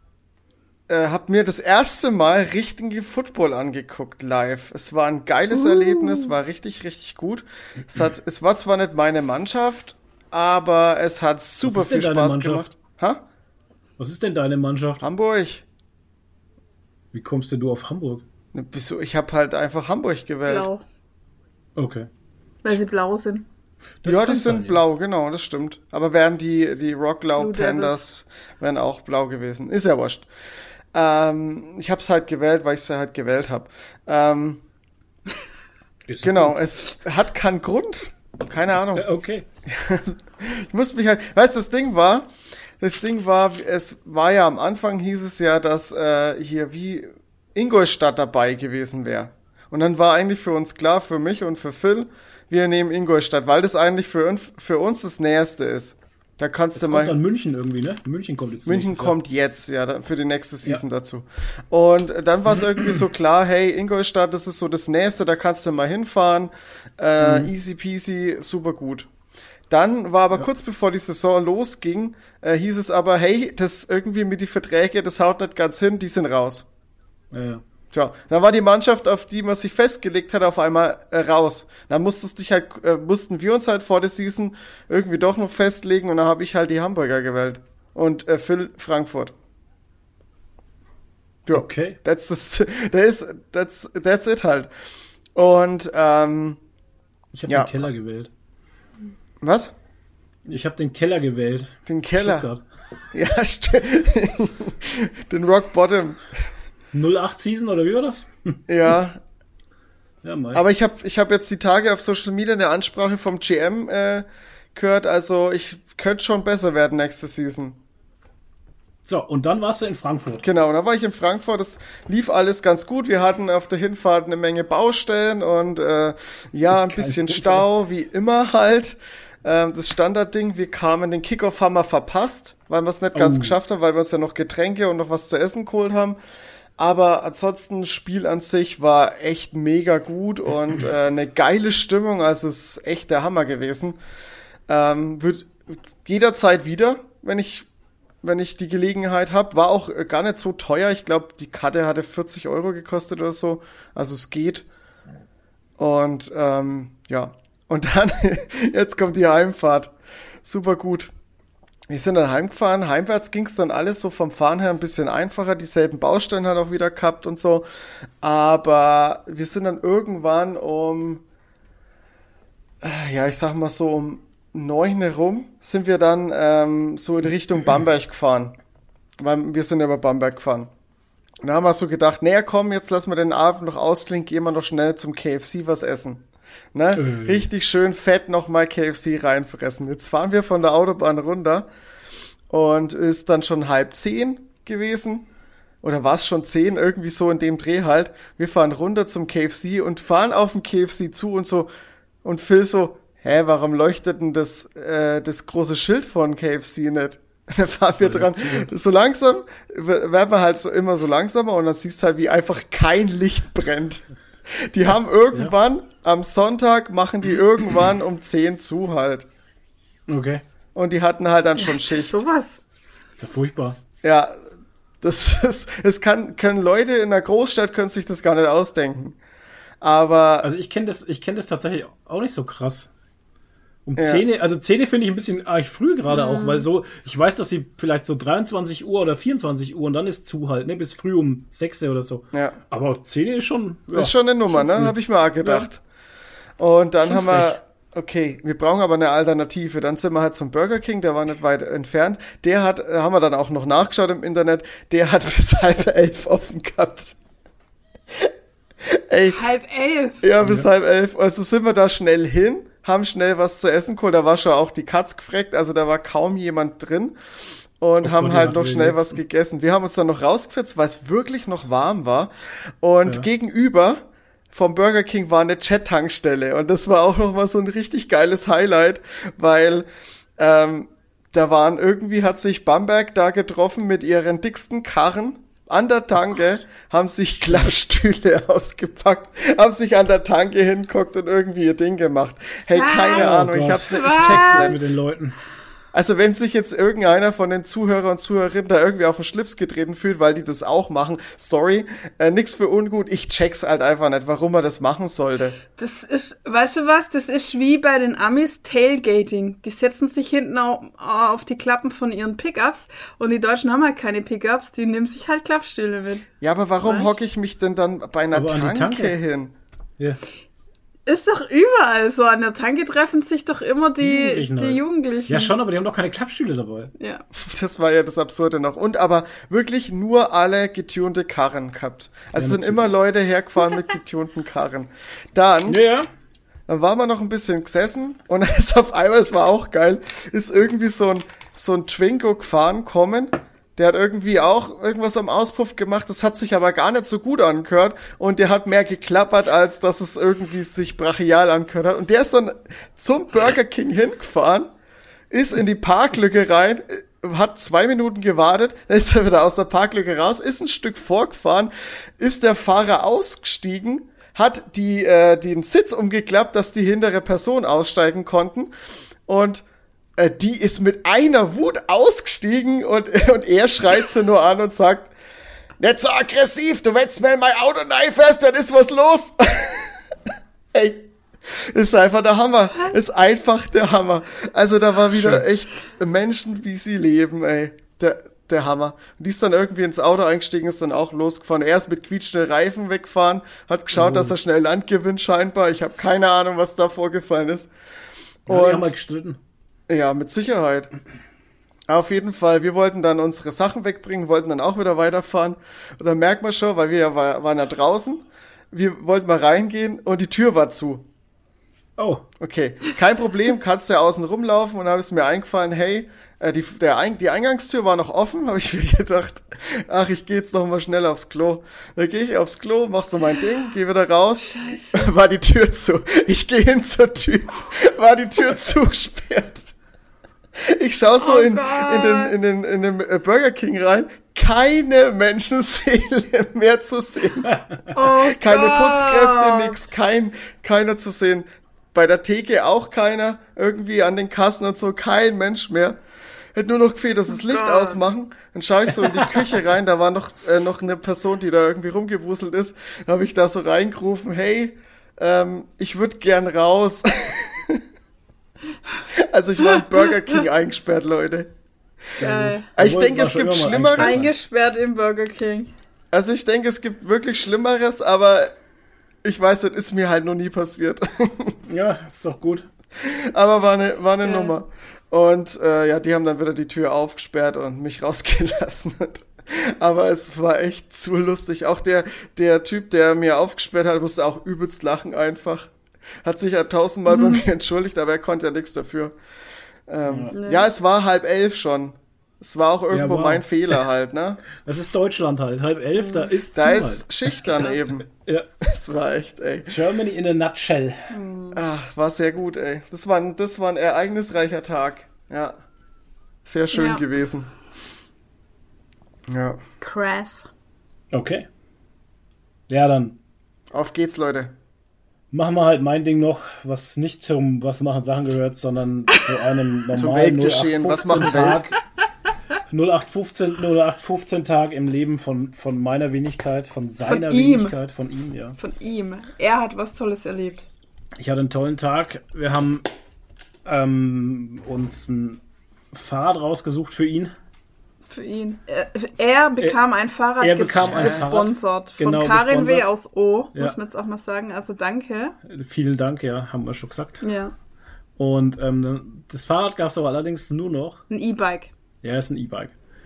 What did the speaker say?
äh, habe mir das erste Mal richtigen Football angeguckt live. Es war ein geiles Erlebnis, war richtig, richtig gut. Es, hat, es war zwar nicht meine Mannschaft, aber es hat super viel Spaß gemacht. Ha? Was ist denn deine Mannschaft? Hamburg? Wie kommst denn du auf Hamburg? Wieso? Ich habe halt einfach Hamburg gewählt. Blau. Okay. Weil sie blau sind. Das ja, die sind sein, blau, genau, das stimmt. Aber wären die, die Rocklau. Pandas wären auch blau gewesen. Ist ja wurscht. Ähm, ich hab's halt gewählt, weil ich sie halt gewählt habe. Ähm, genau, es hat keinen Grund. Keine Ahnung. Äh, Okay. Ich muss mich halt, weißt du, das Ding war, das Ding war, es war ja am Anfang hieß es ja, dass äh, hier wie Ingolstadt dabei gewesen wäre. Und dann war eigentlich für uns klar, für mich und für Phil, wir nehmen Ingolstadt, weil das eigentlich für, uns- für uns das Näherste ist. Da kannst Jetzt du kommt mal. dann München irgendwie, ne? München kommt jetzt München Jahr. kommt jetzt, ja, für die nächste Season dazu. Und dann war es irgendwie so klar, hey, Ingolstadt, das ist so das Nächste, da kannst du mal hinfahren. Äh, Mhm. Easy peasy, super gut. Dann war aber kurz bevor die Saison losging, äh, hieß es aber, hey, das irgendwie mit die Verträge, das haut nicht ganz hin, die sind raus. Ja, ja. Tja, dann war die Mannschaft, auf die man sich festgelegt hat, auf einmal äh, raus. Dann musstest dich halt, äh, mussten wir uns halt vor der Season irgendwie doch noch festlegen und dann habe ich halt die Hamburger gewählt. Und äh, Phil Frankfurt. Ja, Okay. that's, the, that is, that's, that's it halt. Und, ähm, Ich habe Ja. den Keller gewählt. was? Ich habe den Keller gewählt. Den Keller. Stuttgart. Ja, stimmt. Den Rock Bottom. 08 Season oder wie war das? Ja, Ja. Aber ich habe ich hab jetzt die Tage auf Social Media eine Ansprache vom GM äh, gehört, also ich könnte schon besser werden nächste Season. So, und dann warst du in Frankfurt. Genau, da war ich in Frankfurt, das lief alles ganz gut. Wir hatten auf der Hinfahrt eine Menge Baustellen und äh, ja, ein Kein bisschen. Stau, wie immer halt. Ähm, das Standardding, wir kamen, den Kickoff haben wir verpasst, weil wir es nicht ganz Oh. geschafft haben, weil wir uns ja noch Getränke und noch was zu essen geholt haben. Aber ansonsten, Spiel an sich war echt mega gut und äh, eine geile Stimmung, also es ist echt der Hammer gewesen. Ähm, wird jederzeit wieder, wenn ich wenn ich die Gelegenheit habe. War auch äh, gar nicht so teuer. Ich glaube, die Karte hatte 40 Euro gekostet oder so. Also es geht. Und ähm, ja. Und dann, jetzt kommt die Heimfahrt. Super gut. Wir sind dann heimgefahren. Heimwärts ging es dann alles so vom Fahren her ein bisschen einfacher. Dieselben Baustellen hat auch wieder gehabt und so. Aber wir sind dann irgendwann um, äh, ja, ich sag mal so um neun herum sind wir dann ähm, so in Richtung Bamberg gefahren. Weil wir sind ja über Bamberg gefahren. Und da haben wir so gedacht, naja, komm, jetzt lassen wir den Abend noch ausklingen, gehen wir noch schnell zum KFC was essen. Ne? Äh. Richtig schön fett nochmal KFC reinfressen. Jetzt fahren wir von der Autobahn runter und ist dann schon halb zehn gewesen. Oder war es schon zehn? Irgendwie so in dem Dreh halt. Wir fahren runter zum KFC und fahren auf den KFC zu und so. Und Phil so, hä, warum leuchtet denn das, äh, das große Schild von KFC nicht? Da fahren wir dran. So langsam werden wir halt so immer so langsamer und dann siehst du halt, wie einfach kein Licht brennt. Die haben irgendwann, am Sonntag machen die irgendwann um 10 zu halt. Okay. Und die hatten halt dann schon Schicht. Sowas. ist ja furchtbar. Ja, das ist, es kann, können Leute in einer Großstadt können sich das gar nicht ausdenken. Aber Also ich kenne das, ich kenne das tatsächlich auch nicht so krass. Um Ja. 10, also 10 finde ich ein bisschen arg früh gerade auch, weil so, ich weiß, dass sie vielleicht so 23 Uhr oder 24 Uhr und dann ist zu halt, ne, bis früh um 6 oder so. ja, Aber 10 ist schon. Ja, ist schon eine Nummer, ne? früh. Habe ich mir auch gedacht. Und dann Schon haben wir, okay, wir brauchen aber eine Alternative. Dann sind wir halt zum Burger King, der war nicht weit entfernt. Der hat, äh, haben wir dann auch noch nachgeschaut im Internet, der hat bis halb elf offen gehabt. Ey, Halb elf. Ja, bis halb elf. Also sind wir da schnell hin, haben schnell was zu essen geholt. Da war schon auch die Katz gefreckt, also da war kaum jemand drin. Und haben Gott, halt ja, noch schnell was letzten. gegessen. Wir haben uns dann noch rausgesetzt, weil es wirklich noch warm war. Und Ja. gegenüber vom Burger King war eine Chat-Tankstelle. Und das war auch noch mal so ein richtig geiles Highlight, weil ähm, da waren irgendwie, hat sich Bamberg da getroffen mit ihren dicksten Karren an der Tanke, haben sich Klappstühle ausgepackt, haben sich an der Tanke hinguckt und irgendwie ihr Ding gemacht. Hey, Was? keine Oh Ahnung, ich Gott. hab's nicht, ich check's nicht. mit den Leuten. Also wenn sich jetzt irgendeiner von den Zuhörern und Zuhörerinnen da irgendwie auf den Schlips getreten fühlt, weil die das auch machen, sorry, äh, nix für ungut, ich check's halt einfach nicht, warum man das machen sollte. Das ist, weißt du was? Das ist wie bei den Amis Tailgating. Die setzen sich hinten auf, auf die Klappen von ihren Pickups und die Deutschen haben halt keine Pickups, die nehmen sich halt Klappstühle mit. Ja, aber warum hocke ich mich denn dann bei einer Tanke, Tanke. hin? Ja. Ist doch überall so. An der Tanke treffen sich doch immer die Jugendlichen die halt. Jugendlichen. Ja, schon, aber die haben doch keine Klappstühle dabei. Ja. Das war ja das Absurde noch. Und aber wirklich nur alle getunte Karren gehabt. Also Ja, sind immer Leute hergefahren mit getunten Karren. Dann, Ja, ja. dann waren wir noch ein bisschen gesessen und ist auf einmal, das war auch geil, ist irgendwie so ein, so ein Twingo gefahren kommen. Der hat irgendwie auch irgendwas am Auspuff gemacht, das hat sich aber gar nicht so gut angehört und der hat mehr geklappert, als dass es irgendwie sich brachial angehört hat. Und der ist dann zum Burger King hingefahren, ist in die Parklücke rein, hat zwei Minuten gewartet, dann ist er wieder aus der Parklücke raus, ist ein Stück vorgefahren, ist der Fahrer ausgestiegen, hat die, äh, den Sitz umgeklappt, dass die hintere Person aussteigen konnten und äh, die ist mit einer Wut ausgestiegen und, und er schreit sie nur an und sagt, nicht so aggressiv, du willst mir in mein Auto fährst, dann ist was los. Ey, ist einfach der Hammer. Ist einfach der Hammer. Also da war wieder Schön. echt Menschen, wie sie leben, ey. Der, der Hammer. Und die ist dann irgendwie ins Auto eingestiegen, ist dann auch losgefahren. Er ist mit quietschenden Reifen weggefahren, hat geschaut, dass er schnell Land gewinnt scheinbar. Ich habe keine Ahnung, was da vorgefallen ist. ja die haben Und- mal gestritten. Ja, mit Sicherheit. Auf jeden Fall, wir wollten dann unsere Sachen wegbringen, wollten dann auch wieder weiterfahren. Und dann merkt man schon, weil wir ja war, waren ja draußen, wir wollten mal reingehen und die Tür war zu. Oh, Okay, kein Problem, kannst ja außen rumlaufen und habe es mir eingefallen, hey, äh, die, der die Eingangstür war noch offen, habe ich mir gedacht, ach, ich gehe jetzt noch mal schnell aufs Klo. Dann gehe ich aufs Klo, mach so mein Ding, gehe wieder raus, war die Tür zu. Ich gehe hin zur Tür, war die Tür zugesperrt. Ich schaue so Oh in, in den, in den, in den äh, Burger King rein, keine Menschenseele mehr zu sehen. Oh Keine Gott. Putzkräfte, nix, kein, keiner zu sehen. Bei der Theke auch keiner, irgendwie an den Kassen und so, kein Mensch mehr. Hätte nur noch gefehlt, dass das Licht Gott. ausmachen. Dann schaue ich so in die Küche rein, da war noch, äh, noch eine Person, die da irgendwie rumgewuselt ist. Dann habe ich da so reingerufen, hey, ähm, ich würde gern raus. also ich war im Burger King eingesperrt, Leute. Geil. Also ich Obwohl, denke, war es gibt Schlimmeres. eingesperrt. Eingesperrt im Burger King. Also ich denke, es gibt wirklich Schlimmeres, aber ich weiß, das ist mir halt noch nie passiert. ja, ist doch gut. aber war eine, war eine Ja. Nummer. Und äh, ja, die haben dann wieder die Tür aufgesperrt und mich rausgelassen. aber es war echt zu lustig. Auch der, der Typ, der mir aufgesperrt hat, musste auch übelst lachen einfach. Hat sich ja tausendmal bei mir entschuldigt, aber er konnte ja nichts dafür. Ähm, Nee. Ja, es war halb elf schon. Es war auch irgendwo wow. mein Fehler halt, ne? Das ist Deutschland halt. Halb elf, da ist Da zu ist halt. Schicht dann eben. Ja. Es war echt, ey. Germany in a nutshell. Ach, war sehr gut, ey. Das war, ein, das war ein ereignisreicher Tag. Ja. Sehr schön Ja. gewesen. Ja. Crass. Okay. Ja, dann Auf geht's, Leute. Machen wir halt mein Ding noch, was nicht zum Was machen Sachen gehört, sondern zu einem normalen Zum Weltgeschehen. Was machen 0815 Tag. 0815, 0815 Tag im Leben von, von meiner Wenigkeit, von seiner ihm. Wenigkeit, von ihm, ja. Von ihm. Er hat was Tolles erlebt. Ich hatte einen tollen Tag. Wir haben ähm, uns ein Fahrrad rausgesucht für ihn. Für ihn. Er, er bekam ein Fahrrad er bekam ein gesponsert. Fahrrad. Genau, von Karin W. aus O, Ja. muss man jetzt auch mal sagen. Also danke. Vielen Dank, ja, haben wir schon gesagt. Ja. Und ähm, das Fahrrad gab es aber allerdings nur noch Ein E-Bike. Ja, ist ein E-Bike.